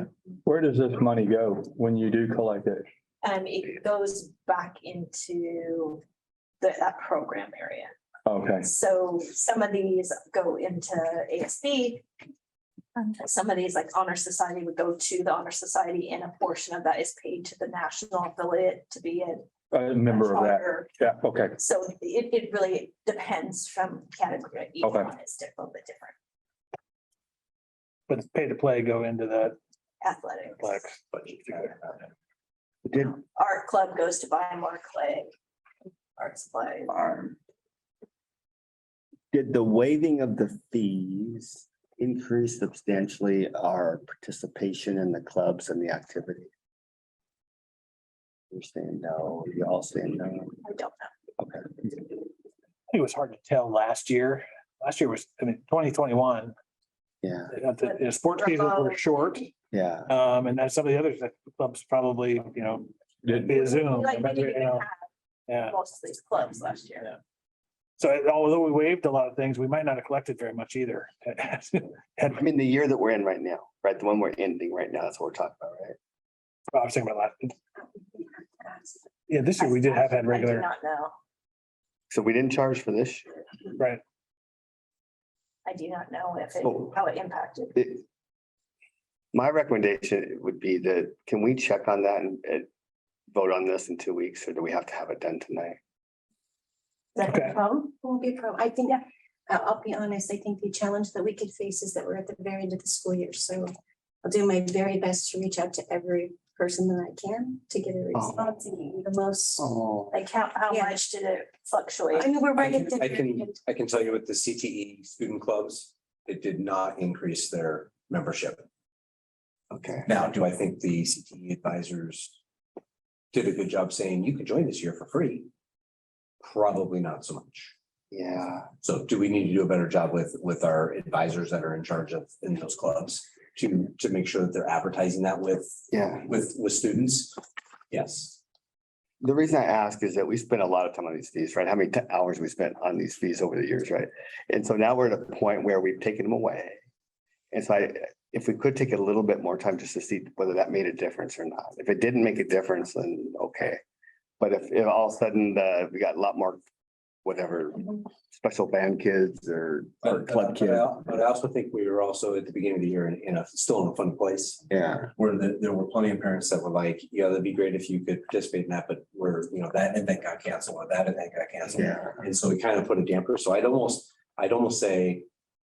Where does this money go when you do collect it? Um, it goes back into the, that program area. Okay, So some of these go into ASB. Some of these, like Honor Society, would go to the Honor Society and a portion of that is paid to the national affiliate to be a a member of that. charter. Yeah, okay. So it, it really depends from category. Each Okay. one is di- a little bit different. But pay to play go into that black. Athletics. budget. Did, Art club goes to buy more clay. Arts play. did the waiving of the fees increase substantially our participation in the clubs and the activity? You're saying no, y'all saying no. I don't know. Okay. I think It was hard to tell last year. Last year was, I mean, twenty twenty-one, Yeah, the the sports seasons were short. yeah. Um, and then some of the others, that clubs probably, you know, Did- via Zoom. Like, we didn't you even know, have Yeah. most of these clubs last year. Yeah. So it- although we waived a lot of things, we might not have collected very much either. Had I mean, the year that we're in right now, right? The one we're ending right now, that's what we're talking about, right? I was thinking about last, yeah, this year we did have had I do regular, not know. So we didn't charge for this. year. right? I do not know if it, Oh. how it impacted. It- My recommendation would be that, can we check on that and, and vote on this in two weeks, or do we have to have it done tonight? Okay. Problem, won't be a problem. I think, I'll, I'll be honest, I think the challenge that we could face is that we're at the very end of the school year, so. I'll do my very best to reach out to every person that I can to get a Oh. response and get you the most. Oh. Like how, how Yeah. much did it fluctuate? I mean, we're I right at the. can, I very can, end. I can tell you with the CTE student clubs, it did not increase their membership. Okay. Now, do I think the CTE advisors did a good job saying you could join this year for free? Probably not so much. Yeah, So do we need to do a better job with, with our advisors that are in charge of, in those clubs? To, to make sure that they're advertising that with, yeah. with, with students? Yes. The reason I ask is that we spent a lot of time on these fees, right? How many t- hours we spent on these fees over the years, right? And so now we're at a point where we've taken them away. And so I, if we could take a little bit more time just to see whether that made a difference or not. If it didn't make a difference, then okay. But if, if all of a sudden, uh, we got a lot more, whatever, special band kids or, or But, uh, club but kids. I, but I also think we were also at the beginning of the year in, in a, still in a fun place. Yeah, where the, there were plenty of parents that were like, yeah, that'd be great if you could participate in that, but we're, you know, that event got canceled, or that event got canceled. yeah. And so we kind of put a damper, so I'd almost, I'd almost say